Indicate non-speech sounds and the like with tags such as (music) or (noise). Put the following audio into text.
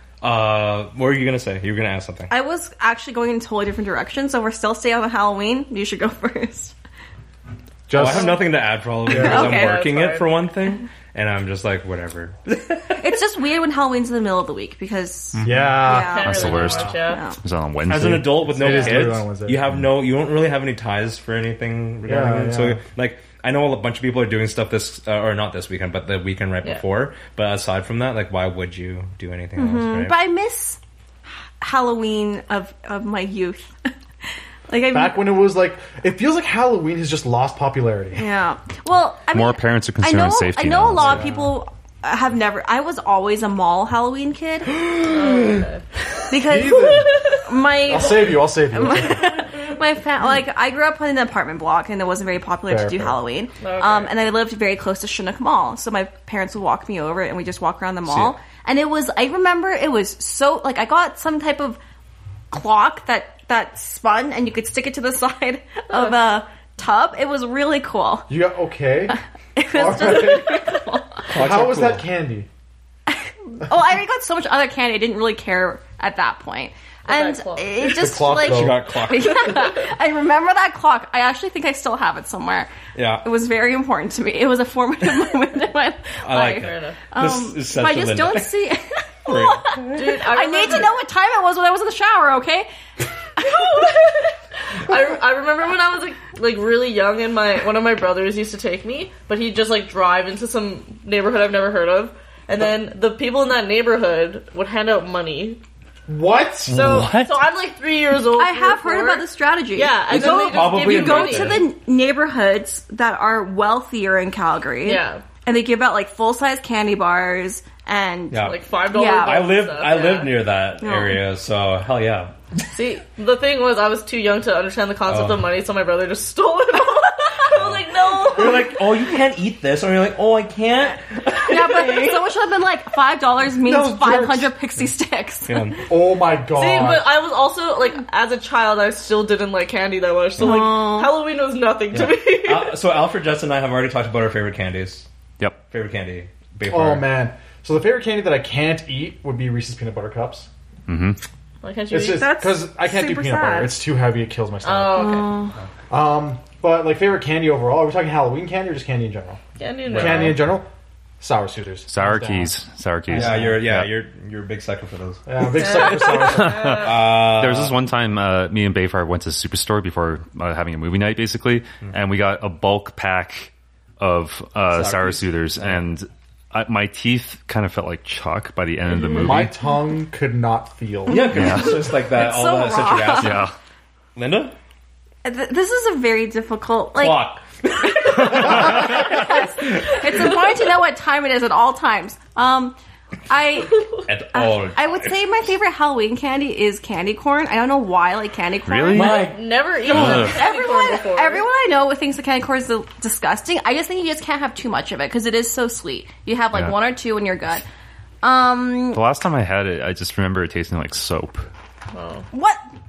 Uh, what were you gonna say? You were gonna ask something. I was actually going in a totally different direction, so we're still staying on Halloween. You should go (laughs) first. Oh, Just I have nothing to add probably because Okay, I'm that's working fine. it for one thing, and I'm just like (laughs) whatever. It's just weird when Halloween's in the middle of the week because Mm-hmm. Yeah. Can't That's the do worst. much, yeah. Yeah. It was on Wednesday. As an adult with no It is literally on kids, Wednesday. you have no, you don't really have any ties for anything regarding Yeah, it. yeah. So, like, I know a bunch of people are doing stuff this, uh, or not this weekend, but the weekend right Yeah. before. But aside from that, like, why would you do anything else? Right? But I miss Halloween of of my youth. (laughs) like I Back when it was like, it feels like Halloween has just lost popularity. yeah. Well, I mean, More parents are concerned I know, with safety I know a now, lot of people have never. I was always a mall Halloween (gasps) kid because (laughs) Oh. I'll my save you. I'll save you. my fa- like I grew up in an apartment block and it wasn't very popular Fair, to do fair. Halloween. Okay. Um, and I lived very close to Chinook Mall, so my parents would walk me over and we just walk around the mall. And it was I remember it was so like I got some type of clock that that spun (laughs) and you could stick it to the side of a tub. It was really cool. You got okay. (laughs) (laughs) It was just, How was (laughs) that candy? oh, I got so much other candy. I didn't really care at that point. And clock. it just clock, like though. She got clocked. yeah, I remember that clock. I actually think I still have it somewhere. Yeah. It was very important to me. It was a (laughs) formative moment in my life. I like Fair it. enough. This is such um, but I a just Linda. don't see. Dude, I, (laughs) I need to remember- know what time it was when I was in the shower. (laughs) Okay. I, I remember when I was like like really young, and my one of my brothers used to take me, but he'd just like drive into some neighborhood I've never heard of, and then the people in that neighborhood would hand out money. What? So, What? so I'm like three years old. I three or have heard four. about this strategy. Yeah, and then go- they just Probably give you in go money. to the neighborhoods that are wealthier in Calgary. Yeah. And they give out like full size candy bars and Yeah. like five dollars. Yeah. (laughs) I (laughs) lived I yeah. lived near that area, so hell yeah. See, the thing was, I was too young to understand the concept Oh. of money, so my brother just (laughs) stole it. all. I was like, no. You're like, oh, you can't eat this, or you're like, oh, I can't. (laughs) Yeah, but someone should have been like five dollars means No jokes. five hundred pixie sticks. Oh my god. See, but I was also like, as a child, I still didn't like candy that much. So like, Aw. Halloween was nothing to me. Al- Uh, so Alfred, Justin, and I have already talked about our favorite candies. Yep. Favorite candy. oh man. So the favorite candy that I can't eat would be Reese's peanut butter cups. Why can't you? It's eat just That's because I can't do super peanut butter. sad. It's too heavy. It kills my stomach. Oh, okay. Um, but like favorite candy overall, are we talking Halloween candy or just candy in general? Oh. Candy in Candy general. in general. Sour Soothers. Uh, Sour Hands down. keys. Sour keys. Yeah, you're yeah, Yeah. you're you're a big sucker for those. Yeah, I'm a big sucker for sour. Soothers. Uh, There was this one time uh, me and Bayfar went to the superstore before uh, having a movie night, basically, and we got a bulk pack of uh, Sour sour Keys. soothers, and I, my teeth kind of felt like chalk by the end of the movie. My tongue could not feel. yeah, 'cause it's just like that. all so that raw. citric acid. yeah, Linda, Th- This is a very difficult. Like clock. it's important to know what time it is at all times. Um, I At all. I would say my favorite Halloween candy is candy corn. I don't know why I like candy corn. Really? my Never eaten candy corn Everyone, before. everyone I know thinks the candy corn is di- disgusting. I just think you just can't have too much of it because it is so sweet. You have like Yeah. one or two and you're good. Um, the last time I had it, I just remember it tasting like soap. what?